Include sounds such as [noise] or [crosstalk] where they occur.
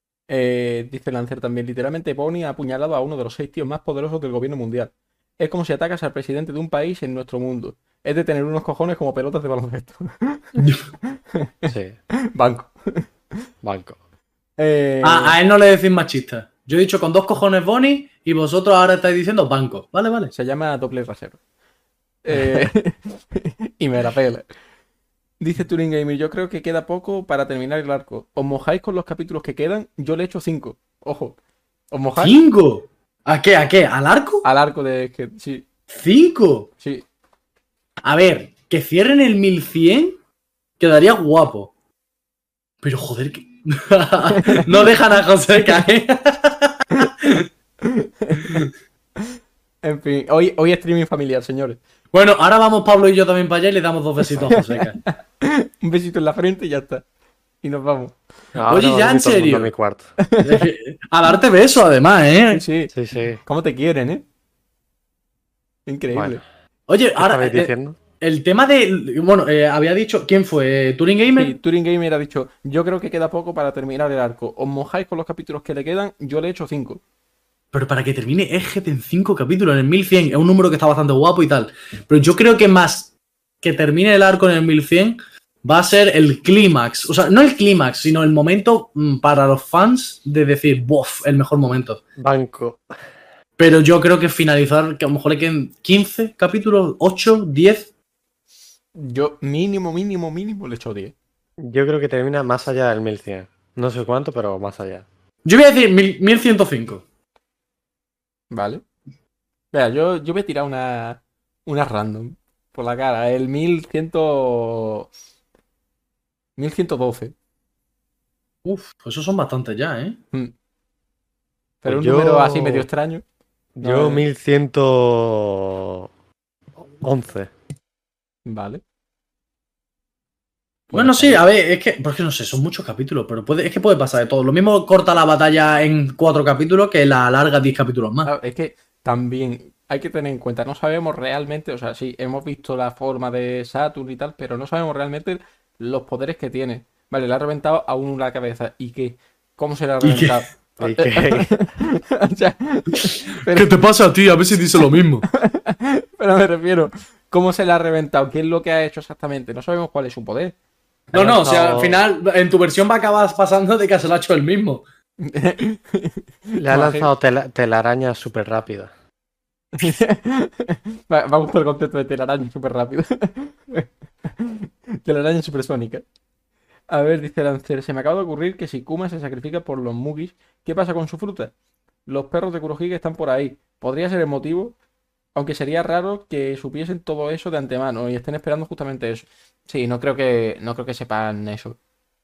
Eh, dice Lancer también, literalmente Bonnie ha apuñalado a uno de los seis tíos más poderosos del gobierno mundial. Es como si atacas al presidente de un país en nuestro mundo. Es de tener unos cojones como pelotas de baloncesto. [laughs] Sí, Banco. banco. Eh, A, a él no le decís machista. Yo he dicho con dos cojones Bonnie y vosotros ahora estáis diciendo banco. Vale, vale. Se llama doble rasero. Eh, y me la pela. Dice Turing Gamer, yo creo que queda poco para terminar el arco. ¿Os mojáis con los capítulos que quedan? Yo le echo cinco. Ojo. ¿Os mojáis? ¿Cinco? ¿A qué? ¿A qué? ¿Al arco? Al arco de... que Sí, ¿Cinco? sí. A ver, que cierren el 1100 quedaría guapo. Pero joder, que... [laughs] no dejan a José caer. En fin, hoy, hoy streaming familiar, señores. Bueno, ahora vamos Pablo y yo también para allá y le damos dos besitos a Joseca. Un besito en la frente y ya está. Y nos vamos. [laughs] Ahora Oye, me ya, voy en todo el mundo serio. a mi cuarto. A darte beso, además, ¿eh? Sí, Sí, sí. ¿Cómo te quieren, eh? Increíble. Bueno, ¿qué Oye, ahora, estabais eh, diciendo? el tema de... Bueno, eh, había dicho, ¿quién fue? ¿Turing Gamer? Sí, Turing Gamer ha dicho, yo creo que queda poco para terminar el arco. Os mojáis con los capítulos que le quedan, yo le echo 5. Pero para que termine Ejet en 5 capítulos, en el 1100, es un número que está bastante guapo y tal. Pero yo creo que más que termine el arco en el 1100 va a ser el clímax. O sea, no el clímax, sino el momento mm, para los fans de decir, ¡bof! El mejor momento. Banco. Pero yo creo que finalizar, que a lo mejor le queden 15 capítulos, 8, 10. Yo mínimo, mínimo, mínimo le echo 10. Yo creo que termina más allá del 1100. No sé cuánto, pero más allá. Yo voy a decir mil- 1105. ¿Vale? Vea, yo, yo voy a tirar una, una random por la cara. El 1100... 1112. Uf, pues esos son bastantes ya, ¿eh? Pero Pues un número yo- así medio extraño. Yo eh. Vale. 1111. Vale. Pues Bueno, está sí, bien. a ver, es que, porque no sé, son muchos capítulos, pero puede, es que puede pasar de todo. Lo mismo corta la batalla en cuatro capítulos que la alarga diez capítulos más. Claro, Ah, es que también hay que tener en cuenta, no sabemos realmente, o sea, sí, hemos visto la forma de Saturn y tal, pero no sabemos realmente los poderes que tiene. Vale, le ha reventado a uno la cabeza. ¿Y qué? ¿Cómo se le ha ¿Y qué? reventado? ¿Y qué? [laughs] O sea, pero, te pasa a ti? A veces dice lo mismo. pero me refiero, ¿cómo se le ha reventado? ¿Qué es lo que ha hecho exactamente? No sabemos cuál es su poder. [laughs] No, no, o sea, No. al final, en tu versión va a acabar pasando de que se lo ha hecho el mismo. Le ha lanzado tela- telaraña súper rápida. [laughs] Va- Vamos por el concepto de telaraña súper rápido. [laughs] telaraña supersónica. A ver, dice Lancer, se me acaba de ocurrir que si Kuma se sacrifica por los Mugis, ¿qué pasa con su fruta? Los perros de Kurohige están por ahí. ¿Podría ser el motivo? Aunque sería raro que supiesen todo eso de antemano y estén esperando justamente eso. Sí, no creo que, no creo que sepan eso. O